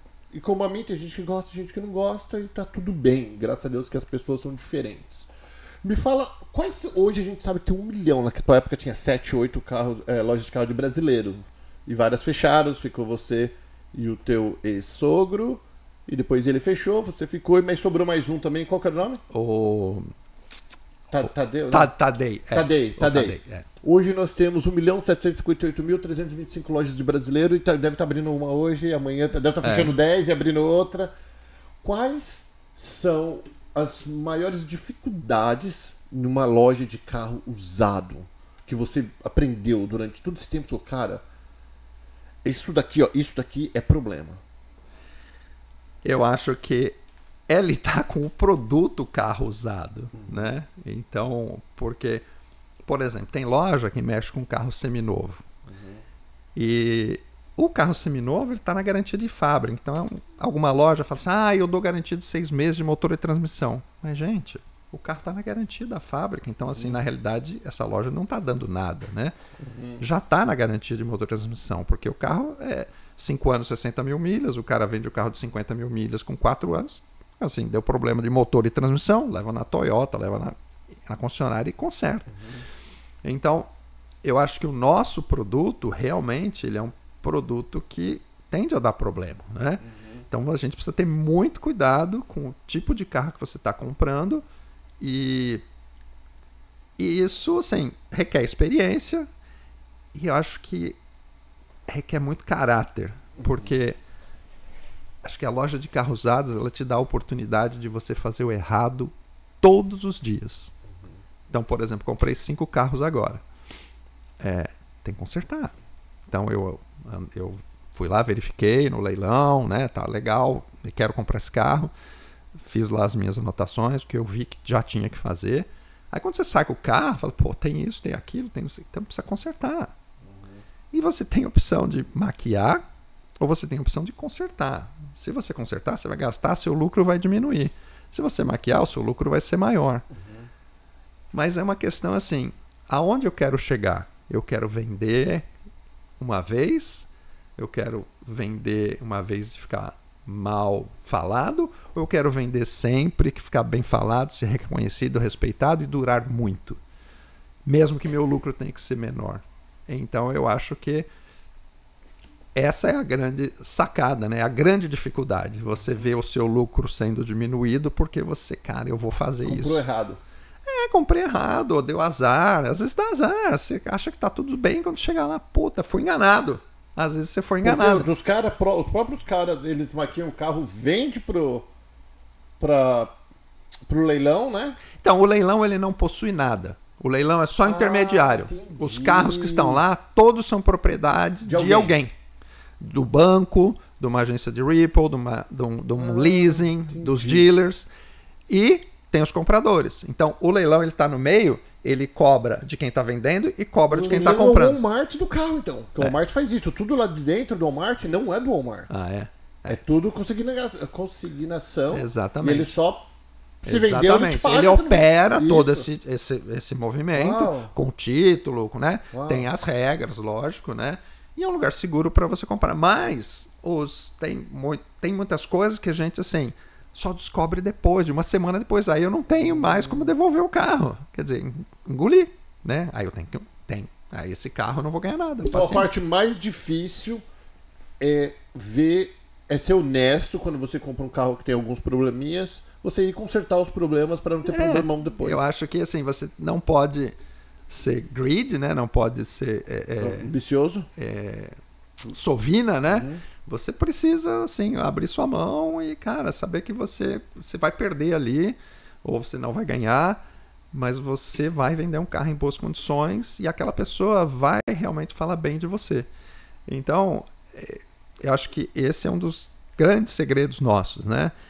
E como a mim, tem gente que gosta, gente que não gosta, e tá tudo bem. Graças a Deus que as pessoas são diferentes. Me fala, quais. Hoje a gente sabe que tem um milhão. Naquela época tinha 7, 8 carros, é, lojas de carro de brasileiro. E várias fecharam, ficou você e o teu ex-sogro. E depois ele fechou, você ficou, mas sobrou mais um também. Qual que era o nome? O. Tadeu? Ta, Tadei. É. Tadei, Tadei. É. Hoje nós temos 1.758.325 lojas de brasileiro e tá, deve estar tá abrindo uma hoje, amanhã deve estar tá fechando é. 10 e abrindo outra. Quais são as maiores dificuldades numa loja de carro usado que você aprendeu durante todo esse tempo? Cara, isso daqui, ó, isso daqui é problema. Eu acho que é lidar com o produto carro usado, uhum. né? Então, porque, por exemplo, tem loja que mexe com carro seminovo. Uhum. E o carro seminovo está na garantia de fábrica. Então, alguma loja fala assim: ah, eu dou garantia de seis meses de motor e transmissão. Mas, gente, o carro está na garantia da fábrica. Então, assim, uhum. na realidade, essa loja não está dando nada, né? Uhum. Já está na garantia de motor e transmissão, porque o carro é 5 anos, 60 mil milhas. O cara vende o carro de 50 mil milhas com 4 anos. Assim, deu problema de motor e transmissão, leva na Toyota, leva na, na concessionária e conserta. Uhum. Então, eu acho que o nosso produto realmente ele é um produto que tende a dar problema, né? Uhum. Então a gente precisa ter muito cuidado com o tipo de carro que você está comprando e, e isso, assim, requer experiência e eu acho que requer muito caráter, porque acho que a loja de carros usados ela te dá a oportunidade de você fazer o errado todos os dias. Então, por exemplo, comprei cinco carros agora. É, tem que consertar. Então eu eu fui lá, verifiquei no leilão, né? Tá legal, quero comprar esse carro. Fiz lá as minhas anotações, que eu vi que já tinha que fazer. Aí quando você sai com o carro, fala, pô, tem isso, tem aquilo, tem isso, então precisa consertar. Uhum. E você tem a opção de maquiar ou você tem a opção de consertar. Se você consertar, você vai gastar, seu lucro vai diminuir. Se você maquiar, o seu lucro vai ser maior. Uhum. Mas é uma questão assim, aonde eu quero chegar? Eu quero vender uma vez, eu quero vender uma vez e ficar mal falado, ou eu quero vender sempre, que ficar bem falado, ser reconhecido, respeitado e durar muito, mesmo que meu lucro tenha que ser menor. Então eu acho que essa é a grande sacada, né? A grande dificuldade. Você vê o seu lucro sendo diminuído porque você, cara, eu vou fazer Comprou isso. Comprou errado. É, comprei errado, deu azar. Às vezes dá azar. Você acha que tá tudo bem quando chega lá, puta, foi enganado. Às vezes você foi enganado. Porque os, cara, os próprios caras, eles maquiam o carro, vende pro, pra, pro leilão, né? Então, o leilão ele não possui nada. O leilão é só ah, intermediário. Entendi. Os carros que estão lá, todos são propriedade de, de alguém. alguém. Do banco, de uma agência de Ripple, de, uma, de um, de um ah, leasing, entendi. dos dealers. E tem os compradores. Então, o leilão ele está no meio, ele cobra de quem está vendendo e cobra de quem está comprando. É o Walmart do carro, então. O é. Walmart faz isso. Tudo lá de dentro do Walmart não é do Walmart. Ah, é? É, é tudo consignação. Exatamente. Ele só se vendeu, ele te paga. Ele opera todo esse, esse, esse movimento Uau. com título, né? Uau. Tem as regras, lógico, né? E é um lugar seguro para você comprar. Mas os, tem, tem muitas coisas que a gente, assim só descobre depois, de uma semana depois. Aí eu não tenho mais como devolver o carro. Quer dizer, engoli, né? Aí eu tenho que. Tem. Aí esse carro eu não vou ganhar nada. Então a parte mais difícil é ver, é ser honesto quando você compra um carro que tem alguns probleminhas, você ir consertar os problemas para não ter é, problemão depois. Eu acho que assim, você não pode ser greed, né? Não pode ser. É, é, ambicioso. É, sovina, né? Uhum você precisa, assim, abrir sua mão e, cara, saber que você, você vai perder ali, ou você não vai ganhar, mas você vai vender um carro em boas condições e aquela pessoa vai realmente falar bem de você. Então, é, eu acho que esse é um dos grandes segredos nossos, né?